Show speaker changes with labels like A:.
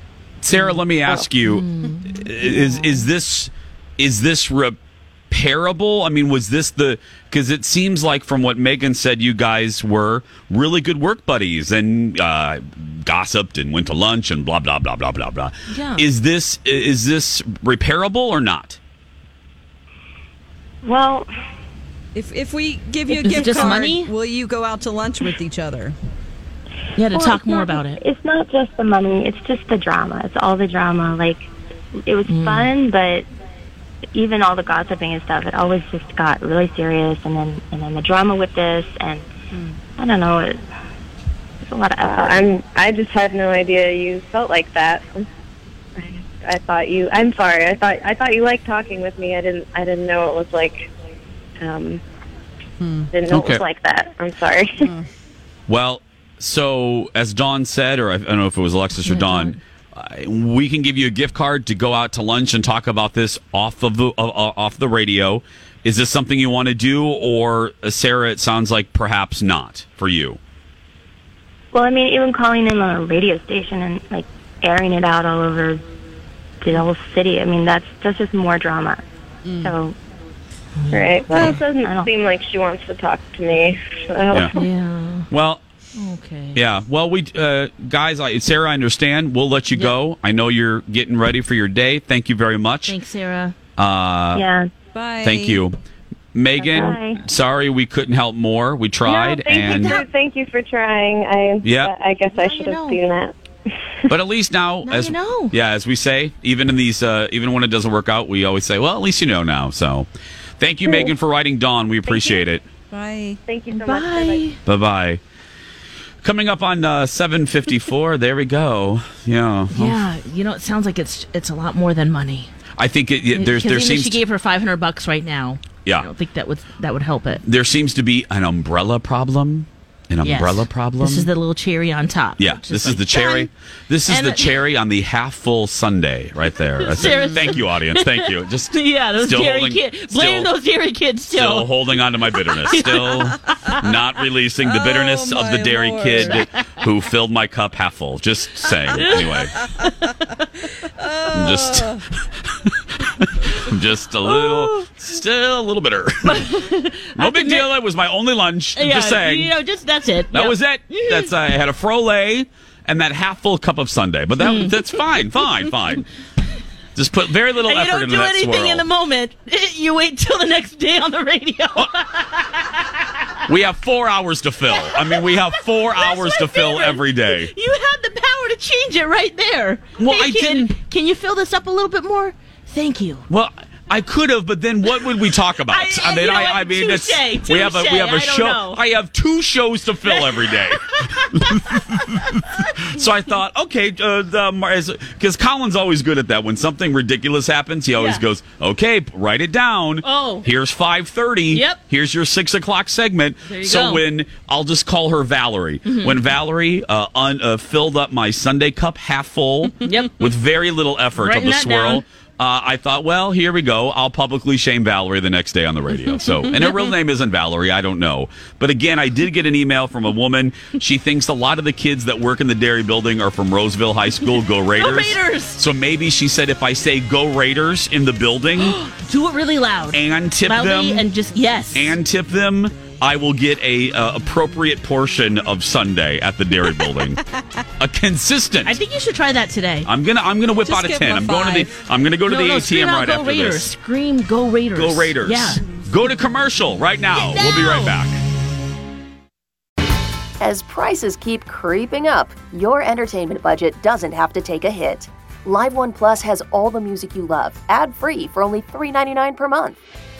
A: Sarah, let me ask you:
B: Mm.
A: is is this is this repairable? I mean, was this the because it seems like from what Megan said, you guys were really good work buddies and uh, gossiped and went to lunch and blah blah blah blah blah blah.
B: Yeah.
A: Is this is this repairable or not?
C: Well,
D: if if we give you a
E: Is it
D: gift
E: just
D: card,
E: money?
D: will you go out to lunch with each other?
E: Yeah, to
B: Well,
E: talk
B: it's
E: more
B: not-
E: about it.
B: It's not just the money, it's just the drama. It's all the drama. Like, it was fun, but even all the gossiping and stuff, it always just got really serious. And then, and then the drama with this, and I don't know. It, it's a lot of effort.
C: I'm I just had no idea you felt like that. I, I thought you. I'm sorry. I thought I thought you liked talking with me. I didn't. I didn't know it was like. Um, Didn't know it
A: Okay.
C: was like that. I'm sorry.
A: Well, so as Dawn said, or I I don't know if it was Alexis or Dawn, uh, we can give you a gift card to go out to lunch and talk about this off of the uh, off the radio. Is this something you want to do, or uh, Sarah? It sounds like perhaps not for you.
B: Well, I mean, even calling in on a radio station and like airing it out all over the whole city. I mean, that's that's just more drama. So,
C: right. Well, it
B: I
C: doesn't
B: don't-
C: seem like she wants to talk to me. So.
E: Yeah.
A: Well,
E: Okay.
A: yeah. Well, we uh, guys, I, Sarah, I understand. We'll let you go. I know you're getting ready for your day. Thank you very much.
E: Thanks, Sarah.
A: Uh,
D: Bye.
A: Thank you, Megan.
C: Bye.
A: Sorry we couldn't help more. We tried
C: No, "Oh, thank
A: and.
C: you. For, thank you for trying. I.
A: Yeah.
C: I guess I should have seen that.
A: But at least now, as yeah, as we say, even in these, uh, even when it doesn't work out, we always say, "Well, at least you know now." So, thank you,
D: Sure.
A: Megan, for writing Dawn. We appreciate it.
D: Bye.
C: Thank you so
D: much. Bye.
A: Bye bye. Coming up on uh, seven fifty four. there we go. Yeah,
E: Yeah, you know, it sounds like it's it's a lot more than money.
A: I think it, it- there's
E: Because
A: there
E: even if
A: seems
E: she
A: to,
E: gave her five hundred bucks right now.
A: Yeah.
E: I don't think that would that would help it.
A: there seems to be an umbrella problem. An
E: Yes.
A: umbrella problem.
E: This is the little cherry on top.
A: yeah.
E: Just
A: This is
E: like,
A: the cherry.
E: done.
A: This is
E: And
A: the
E: it-
A: cherry on the half full Sunday right there. That's it.
E: Seriously.
A: Thank you, audience. Thank you. Just
E: yeah, those
A: still
E: cherry
A: holding-
E: kids.
A: still-
E: Blame those cherry kids still.
A: Still holding on to my bitterness. Still not releasing the bitterness of the
E: Oh, my
A: dairy
E: Lord.
A: kid who filled my cup half full. Just saying. Anyway, I'm just, I'm just a
E: Oh.
A: little, still a little bitter. no big deal. That was my only lunch. I'm
E: yeah,
A: just saying.
E: You know, just that's it.
A: that
E: Yeah.
A: was it. That's uh, I had a frolay and that half full cup of Sunday.
E: Hmm.
A: But that that's fine, fine, fine. Just put very little
E: And you
A: effort
E: don't
A: into
E: do
A: that
E: anything
A: swirl.
E: in the moment. You wait till the next day on the radio.
A: We have four hours to fill. I mean, we have four hours to fill every day.
E: You had the power to change it right there. Well, I didn't. Can you fill this up a little bit more? Thank you.
A: Well, I could have, but then what would we talk about? I, mean,
E: you know
A: I,
E: what?
A: I mean, it's-
E: Touche,
A: we have a we
E: touche.
A: have a
E: I don't
A: show.
E: know.
A: I have two shows to fill every day. so I thought, okay, uh, because Colin's always good at that. When something ridiculous happens, he always
E: Yeah.
A: goes, "Okay, write it down.
E: Oh.
A: here's five thirty.
E: Yep.
A: here's your six o'clock segment."
E: There you
A: so
E: go.
A: when I'll just call her Valerie.
E: Mhm.
A: When Valerie uh, un, uh, filled up my Sunday cup half full,
E: Yep.
A: with very little effort of
E: Writing
A: the
E: that
A: swirl.
E: down.
A: uh, I thought, well, here we go. I'll publicly shame Valerie the next day on the radio. So, and her real name isn't Valerie. I don't know. But again, I did get an email from a woman. She thinks a lot of the kids that work in the dairy building are from Roseville High School. Go Raiders.
E: Raiders!
A: So maybe she said if I say go Raiders in the building
E: Do it really loud.
A: and tip
E: Loudly
A: them
E: and just, yes.
A: and tip them, I will get a uh, appropriate portion of Sunday at the dairy building. a consistent.
E: I think you should try that today.
A: I'm gonna I'm gonna whip
E: Just
A: out a
E: give him
A: ten.
E: a
A: I'm going to
E: five.
A: the I'm gonna go to
E: No,
A: the
E: no,
A: ATM
E: scream out,
A: right
E: go
A: after
E: Raiders.
A: this.
E: Scream, go Raiders.
A: Go Raiders.
E: Yeah.
A: Go to commercial right now. We'll be right back.
F: As prices keep creeping up, your entertainment budget doesn't have to take a hit. Live One Plus has all the music you love, ad free for only $3.99 per month.